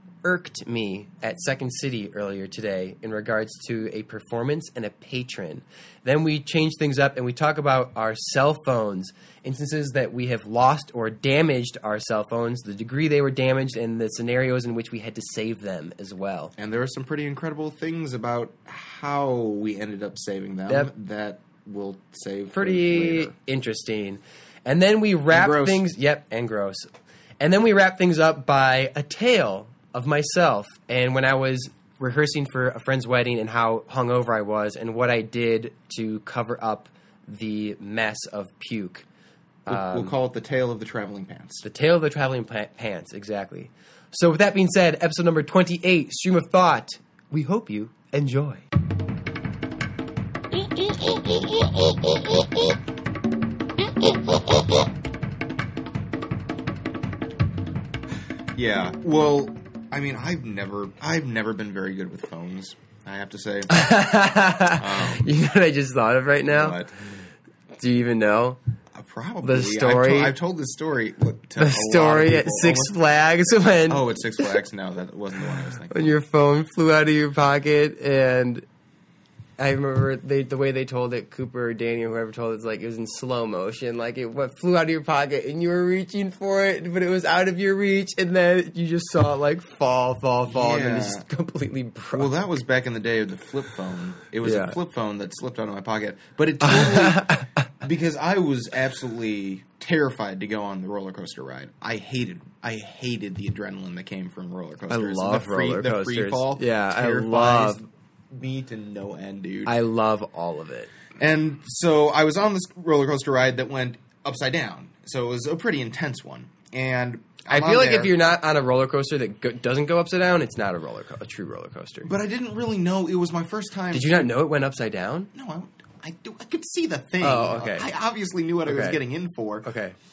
irked me at Second City earlier today in regards to a performance and a patron. Then we change things up and we talk about our cell phones, instances that we have lost or damaged our cell phones, the degree they were damaged, and the scenarios in which we had to save them as well. And there are some pretty incredible things about how we ended up saving them Yep. that we'll save pretty interesting. And then we wrap things. Yep, and gross. And then we wrap things up by a tale of myself and when I was rehearsing for a friend's wedding and how hungover I was and what I did to cover up the mess of puke. We'll, we'll um, call it the tale of the traveling pants. The tale of the traveling pa- pants, exactly. So, with that being said, episode number 28, Stream of Thought. We hope you enjoy. Yeah. Well, I mean, I've never, I've never been very good with phones. I have to say. You know what I just thought of right now? but Do you even know? uh, probably The story- I've, to- I've told this story. look, To a The story at. Six Almost- Flags when Oh, at Six Flags. No, that wasn't the one I was thinking. when your phone flew out of your pocket and I remember they, the way they told it, Cooper or Danny or whoever told it, it's like it was in slow motion, like it what flew out of your pocket and you were reaching for it, but it was out of your reach, and then you just saw it like fall, fall, fall, and then it just completely broke. Well, that was back in the day of the flip phone. It was Yeah. a flip phone that slipped out of my pocket, but it totally because I was absolutely terrified to go on the roller coaster ride. I hated, I hated the adrenaline that came from roller coasters. I love the free, roller The free fall, Yeah, I love- me to no end, dude. I love all of it. And so I was on this roller coaster ride that went upside down. So it was a pretty intense one. And I I'm feel on like if you're not on a roller coaster that go- doesn't go upside down, it's not a roller co- a true roller coaster. but I didn't really know it was my first time. Did you not know it went upside down? No, I, I, do- I could see the thing. Oh, okay. I obviously knew what I was getting in for. Okay.